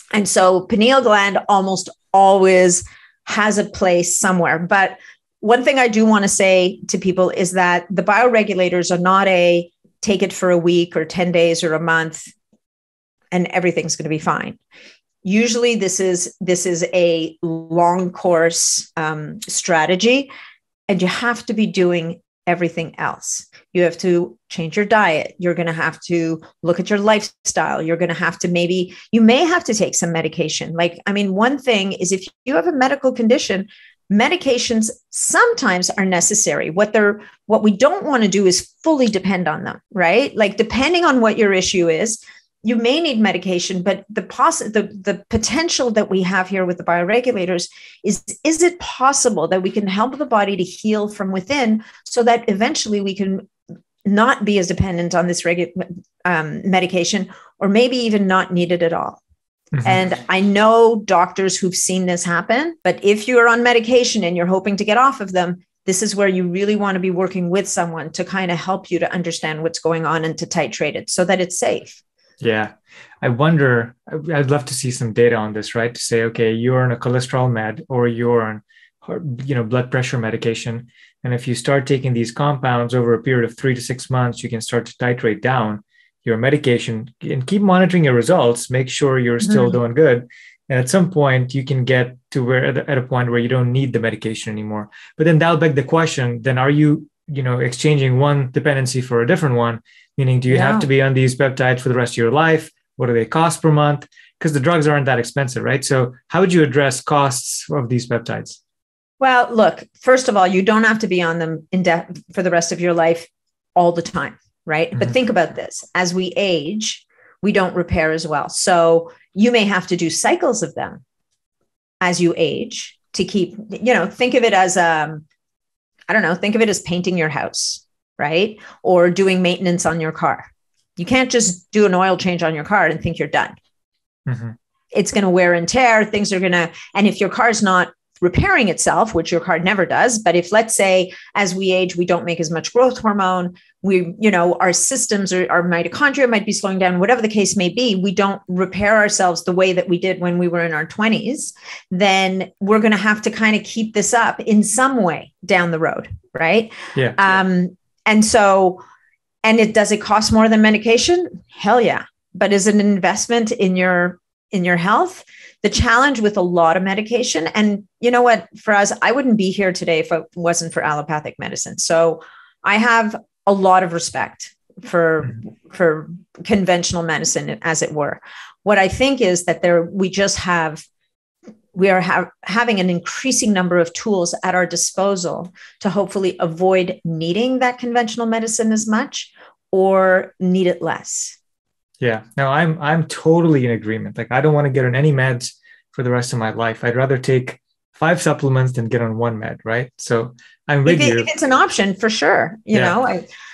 And so pineal gland almost always has a place somewhere. But one thing I do want to say to people is that the bioregulators are not a take it for a week or 10 days or a month and everything's going to be fine usually this is this is a long course um, strategy and you have to be doing everything else. You have to change your diet. You're going to have to look at your lifestyle. You're going to have to maybe, you may have to take some medication. Like, I mean, one thing is if you have a medical condition, medications sometimes are necessary what they're what we don't want to do is fully depend on them right like depending on what your issue is you may need medication, but the poss- the, the potential that we have here with the bioregulators is is it possible that we can help the body to heal from within so that eventually we can not be as dependent on this regu- um, medication or maybe even not need it at all. Mm-hmm. And I know doctors who've seen this happen, but if you're on medication and you're hoping to get off of them, this is where you really want to be working with someone to kind of help you to understand what's going on and to titrate it so that it's safe. Yeah. I wonder, I'd love to see some data on this, right? To say, okay, you're on a cholesterol med or you're on, you know, blood pressure medication. And if you start taking these compounds over a period of three to six months, you can start to titrate down your medication and keep monitoring your results. Make sure you're still mm-hmm. doing good. And at some point, you can get to where at a point where you don't need the medication anymore. But then that'll beg the question: Then are you, you know, exchanging one dependency for a different one? Meaning, do you yeah. have to be on these peptides for the rest of your life? What do they cost per month? Because the drugs aren't that expensive, right? So, how would you address costs of these peptides? Well, look, first of all, you don't have to be on them in depth for the rest of your life all the time, right? Mm-hmm. But think about this as we age, we don't repair as well. So, you may have to do cycles of them as you age to keep, you know, think of it as, um, I don't know, think of it as painting your house, right? Or doing maintenance on your car. You can't just do an oil change on your car and think you're done. Mm-hmm. It's going to wear and tear. Things are going to, and if your car's not repairing itself, which your car never does. But if let's say as we age, we don't make as much growth hormone, we, you know, our systems or our mitochondria might be slowing down, whatever the case may be, we don't repair ourselves the way that we did when we were in our 20s, then we're going to have to kind of keep this up in some way down the road. Right. Yeah. Um, and so, and it does it cost more than medication? Hell yeah. But is it an investment in your in your health? The challenge with a lot of medication, and you know what, for us, I wouldn't be here today if it wasn't for allopathic medicine. So I have a lot of respect for for conventional medicine, as it were. What I think is that there we just have we are ha- having an increasing number of tools at our disposal to hopefully avoid needing that conventional medicine as much or need it less. Yeah. No, I'm I'm totally in agreement. Like I don't want to get on any meds for the rest of my life. I'd rather take five supplements than get on one med, right? So I'm with if, you. If it's an option, for sure. You yeah. know, I,